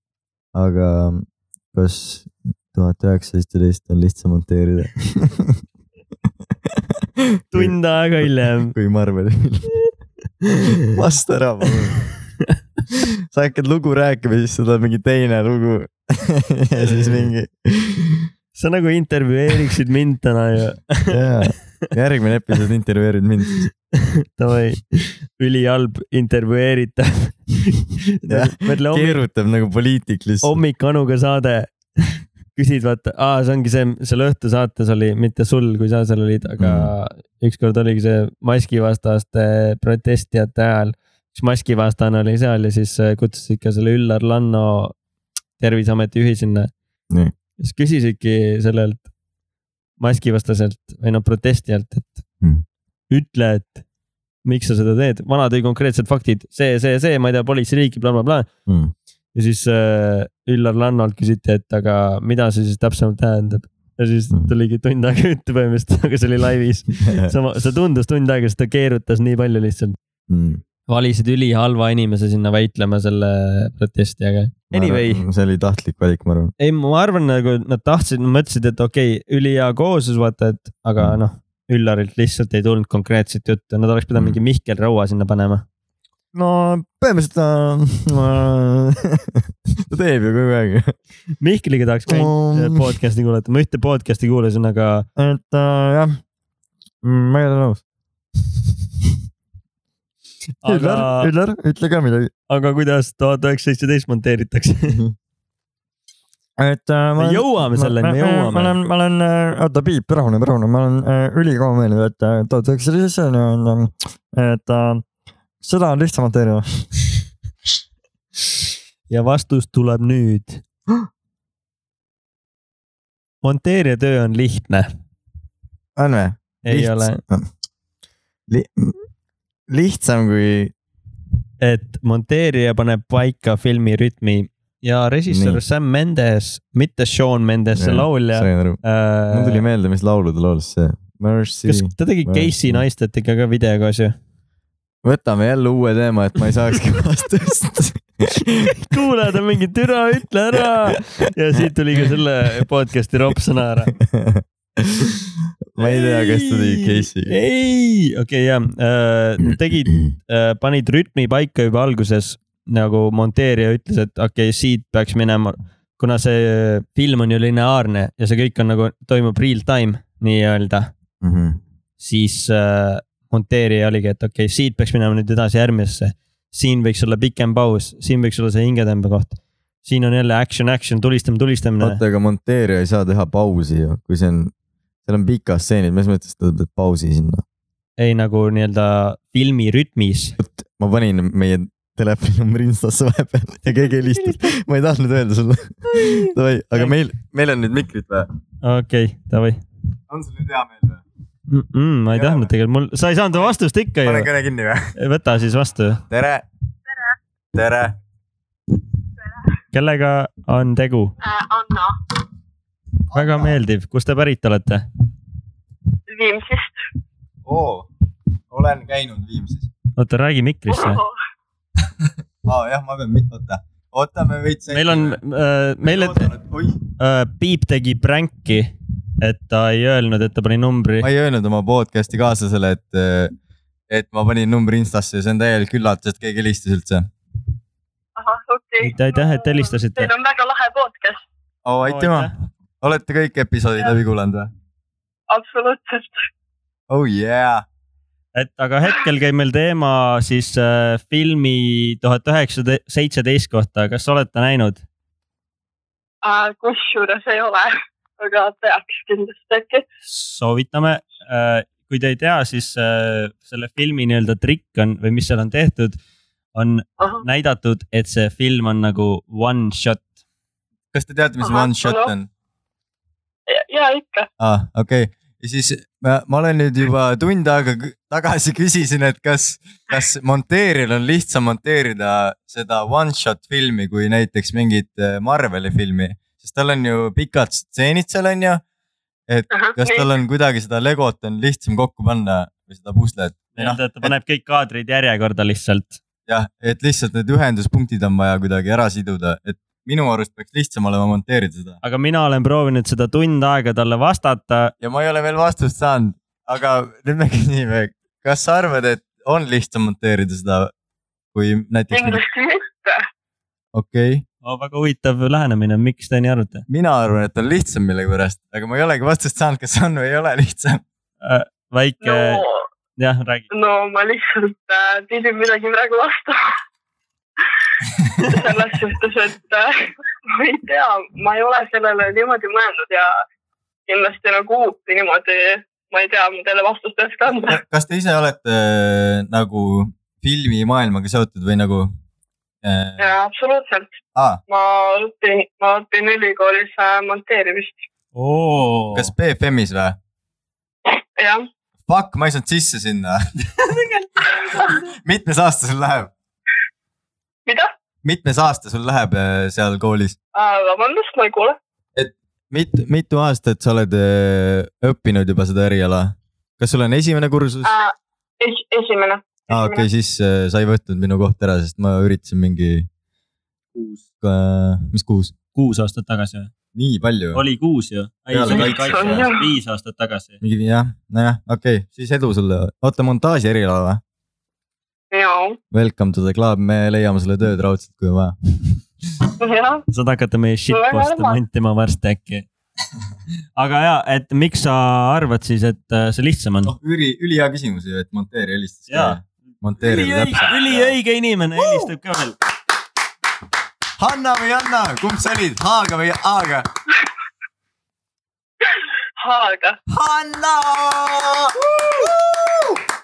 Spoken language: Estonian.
aga mm, kas tuhat üheksateist ja teist on lihtsam monteerida ? tund aega hiljem . kui Marveli film . vasta ära palun . sa hakkad lugu rääkima , siis sul tuleb mingi teine lugu . ja siis mingi , sa nagu intervjueeriksid mind täna ju . jaa . järgmine episood intervjueerid mind . Davai , ülihalb intervjueeritav . mõtle hommik , keerutab nagu poliitik lihtsalt . hommik Anuga saade . küsid vaata , aa , see ongi see , seal õhtusaates oli , mitte sul , kui sa seal olid , aga mm. ükskord oligi see maskivastaste protestijate ajal . üks maskivastane oli seal ja siis äh, kutsusid ka selle Üllar Lanno terviseameti juhi sinna . Nii. siis küsisidki sellelt maskivastaselt või noh , protestijalt , et Mm. ütle , et miks sa seda teed , vana tõi konkreetsed faktid , see , see , see , ma ei tea , politseiriiki bla, , blablabla . Mm. ja siis äh, Üllar Lannolt küsiti , et aga mida see siis täpsemalt tähendab . ja siis Mm. tuligi tund aega juttu põhimõtteliselt , aga see oli laivis . sama , see tundus tund aega , sest ta keerutas nii palju lihtsalt . Mm. valisid ülihalva inimese sinna väitlema selle protestijaga . Anyway , see oli tahtlik valik , ma arvan . ei , ma arvan , nagu nad tahtsid , mõtlesid , et okei okay, , ülihea kooslus , vaata , et aga Mm. noh , Üllarilt lihtsalt ei tulnud konkreetset juttu , nad oleks pidanud Mm. mingi Mihkel Raua sinna panema . no põhimõtteliselt ta , ta teeb ju kogu aeg . Mihkliga tahaks ka Mm. mm. podcast'i kuulata , ma ühte podcast'i kuulasin , aga et äh, jah , ma ei ole nõus . aga , Üllar , ütle ka midagi . aga kuidas tuhat üheksasada seitseteist monteeritakse ? et äh, me jõuame selleni , me ma jõuame . olen , ma olen , oota piip , rahune , rahune , ma olen äh, ülikohameelne , et äh, tuhat üheksasada seitsekümmend on , et äh, seda on lihtsam monteerida . ja vastus tuleb nüüd . monteerija töö on lihtne , on või ? ei Lihtsam. ole ,. lihtsam kui , et monteerija paneb paika filmi rütmi ja režissöör Nii. Sam Mendes , mitte Sean Mendes , see Jah, laulja . sain aru . mul tuli meelde , mis laulu ta laulis , see Mercy Äh. kas . ta tegi Ma- Casey Neistat'iga ka video koos ju ? võtame jälle uue teema , et ma ei saakski vastust . kuule , ta mingi türa , ütle ära . ja siit tuli ka selle podcast'i roppsõna ära . ma ei tea , kas ta tegi case'i . ei , okei jah , tegid , panid rütmi paika juba alguses nagu monteerija ütles , et okei okay, , siit peaks minema , kuna see film on ju lineaarne ja see kõik on nagu toimub real time nii-öelda , Mhm. siis äh, monteerija oligi , et okei okay, , siit peaks minema nüüd edasi järgmisesse . siin võiks olla pikem paus , siin võiks olla see hingetõmbekoht . siin on jälle action , action , tulistamine , tulistamine . oota , aga monteerija ei saa teha pausi ju , kui see on , seal on pikad stseenid , mis mõttes ta teeb pausi sinna ? ei nagu nii-öelda filmi rütmis . ma panin meie telefoninumbri instasse vahepeal ja keegi helistas , ma ei tahtnud öelda sulle . Davai , aga meil , meil on nüüd mikrid või ? okei okay, , davai on sul nüüd hea meel või ? mm . -mm, ma ei Ei ole tahtnud tegelikult , mul , sa ei saanud vastust ikka ju . kõne kinni või ? võta siis vastu . tere . tere . kellega on tegu ? äh, Anna väga meeldiv , kust te pärit olete ? Viimsist . oo , olen käinud Viimsis . oota , räägi mikrisse . aa jah , ma pean , oota , oota me veits . meil on äh, , meil on oih , äh, , Piip tegi pränki , et ta ei öelnud , et ta pani numbri . ma ei öelnud oma podcast'i kaaslasele , et , et ma panin numbri instasse ja see on täielik üllatus , et keegi helistas üldse . ahah , okei Aitäh, aitäh, et helistasite. Teil on väga lahe podcast , oo , aitüma .. olete kõik episoodid läbi kuulanud või ? absoluutselt . oh yeah . et aga hetkel käib meil teema siis äh, filmi tuhat üheksasada seitseteist kohta , kas olete näinud ? Äh, kusjuures ei ole , aga peaks kindlasti äkki . soovitame äh, . kui te ei tea , siis äh, selle filmi nii-öelda trikk on või mis seal on tehtud , on näidatud , et see film on nagu one shot . kas te teate , mis Ahah, one shot hallo? on ? ja ikka , aa , okei . ja siis ma, ma olen nüüd juba tund aega kü- tagasi küsisin , et kas , kas monteerijal on lihtsam monteerida seda one shot filmi kui näiteks mingit eh, Marveli filmi , sest tal on ju pikad stseenid seal on ju . et Ahah, kas nii. tal on kuidagi seda legot on lihtsam kokku panna või seda puslet ? nii-öelda , et ta paneb kõik kaadrid järjekorda lihtsalt . jah , et lihtsalt need ühenduspunktid on vaja kuidagi ära siduda , et minu arust peaks lihtsam olema monteerida seda aga mina olen proovinud seda tund aega talle vastata . ja ma ei ole veel vastust saanud , aga nüüd me küsime , kas sa arvad , et on lihtsam monteerida seda kui näiteks mingi , kindlasti mitte . okei okay. , väga huvitav lähenemine , miks te nii arvate ? mina arvan , et on lihtsam millegipärast , aga ma ei olegi vastust saanud , kas on või ei ole lihtsam . väike no , no. , jah , räägi . no ma lihtsalt äh, pidin midagi praegu vastama . selles suhtes , et äh, ma ei tea , ma ei ole sellele niimoodi mõelnud ja kindlasti nagu uut niimoodi , ma ei tea , ma teile vastust ei oska anda . kas te ise olete äh, nagu filmimaailmaga seotud või nagu äh, ? jaa , absoluutselt . Ah, ma õpin , ma õpin ülikoolis äh, monteerimist , kas BFM-is või ? jah . Fuck , ma ei saanud sisse sinna . mitmes aasta sul läheb , mida ? mitmes aasta sul läheb äh, seal koolis ? vabandust , ma ei kuule . mit- , mitu aastat sa oled öö, õppinud juba seda eriala ? kas sul on esimene kursus ? Äh, Es, esimene . aa , okei , siis öö, sa ei võtnud minu kohta ära , sest ma üritasin mingi . kuus . mis kuus ? kuus aastat tagasi või ? nii palju ? oli kuus ju ? ei , Peale see oli kaitse- kaitse Jah. , viis aastat tagasi . mingi jah , nojah , okei okay. , siis edu sulle . oota , montaaži eriala või ? jaa , Welcome to the club , me leiame sulle tööd raudselt , kui on Oh. vaja . jah . saad hakata meie shitpost'e armas. mantima varsti äkki . aga ja , et miks sa arvad siis , et äh, see lihtsam on noh ,? üli , ülihea küsimus ju , et monteerija helistas Jaa. . monteerija üliõige , täpselt . üliõige inimene helistab ka veel . Hanna või Anna , kumb sa olid , H-ga või A-ga ? H-ga . Hanna !